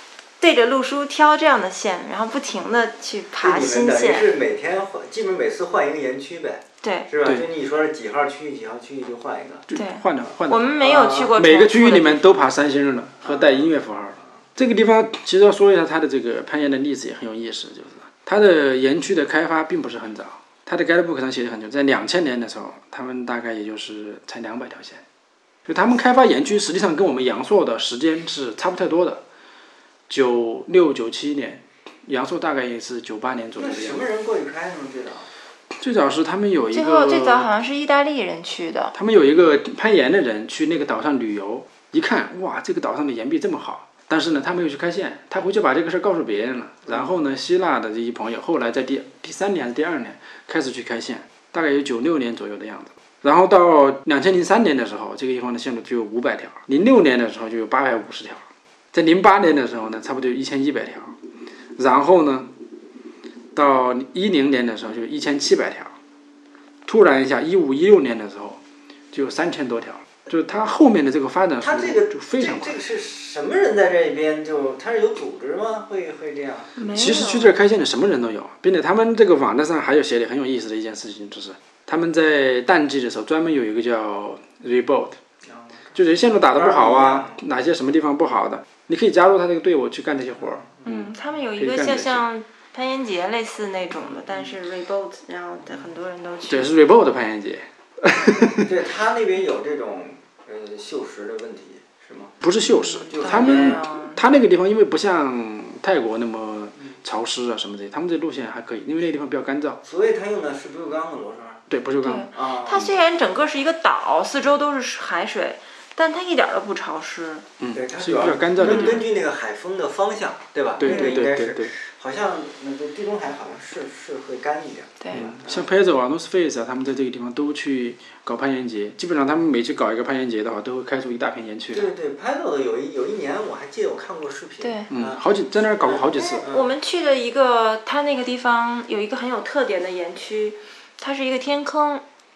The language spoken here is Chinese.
对着路书挑这样的线，然后不停的去爬就你们新等于线，是每天换，基本每次换一个园区呗，对。是吧？对就你说是几号区域几号区域就换一个，对对换着换我着，们没有去过每个重区域复的里面都爬三星了和带音乐符号的。这个地方其实要说一下它的这个攀岩的历史也很有意思，就是它的园区的开发并不是很早，它的 guidebook 上写的很久，在两千年的时候，他们大概也就是才两百条线，就他们开发园区实际上跟我们阳朔的时间是差不太多的，九六九七年，阳朔大概也是九八年左右那的样什子么。人过去开呢？最早最早是他们有一最个后最早好像是意大利人去的，他们有一个攀岩的人去那个岛上旅游，一看哇，这个岛上的岩壁这么好，但是呢，他没有去开线，他回去把这个事儿告诉别人了。然后呢，希腊的这一朋友后来在第第三年还是第二年开始去开线，大概有九六年左右的样子。然后到两千零三年的时候，这个地方的线路就有五百条；零六年的时候就有八百五十条；在零八年的时候呢，差不多有一千一百条；然后呢，到一零年的时候就一千七百条。突然一下，一五一六年的时候，就有三千多条了，就是它后面的这个发展速他这个度就非常这快这。个是什么人在这边？就他是有组织吗？会会这样？ 没嗯其实有去这儿开线的什么人都有，并且他们这个网站上还有写的很有意思的一件事情，就是他们在淡季的时候专门有一个叫 Rebuild，就是哦线路打得不好啊，哪些什么地方不好的，你可以加入他这个队伍去干这些活儿。嗯，他们有可一以个干像这些像攀岩节类似那种的，但是 Rebuild，然后很多人都对，去。是 Rebuild 的攀岩节，对他那边有这种呃锈蚀的问题是吗？不是锈蚀，就是他对们啊他那个地方因为不像泰国那么潮湿啊什么的，他们这路线还可以，因为那个地方比较干燥。所以他用的是不锈钢的螺栓对，不锈钢。对啊。它虽然整个是一个岛，四周都是海水，但它一点儿都不潮湿。嗯对，它主是一个要比较干燥的根地根方。据那个海风的方向，对吧？对那个对应该对对是，对，好像那个地中海好像是是会干一点。嗯对，像 Pedro 啊、North Face 啊，他们在这个地方都去搞攀岩节，基本上他们每去搞一个攀岩节的话，都会开出一大片岩区来。对对，拍到的有一有一年我还记得我看过视频。对嗯，啊，好几在那儿搞过好几次。我们去的一个，它那个地方有一个很有特点的岩区，它是一个天坑，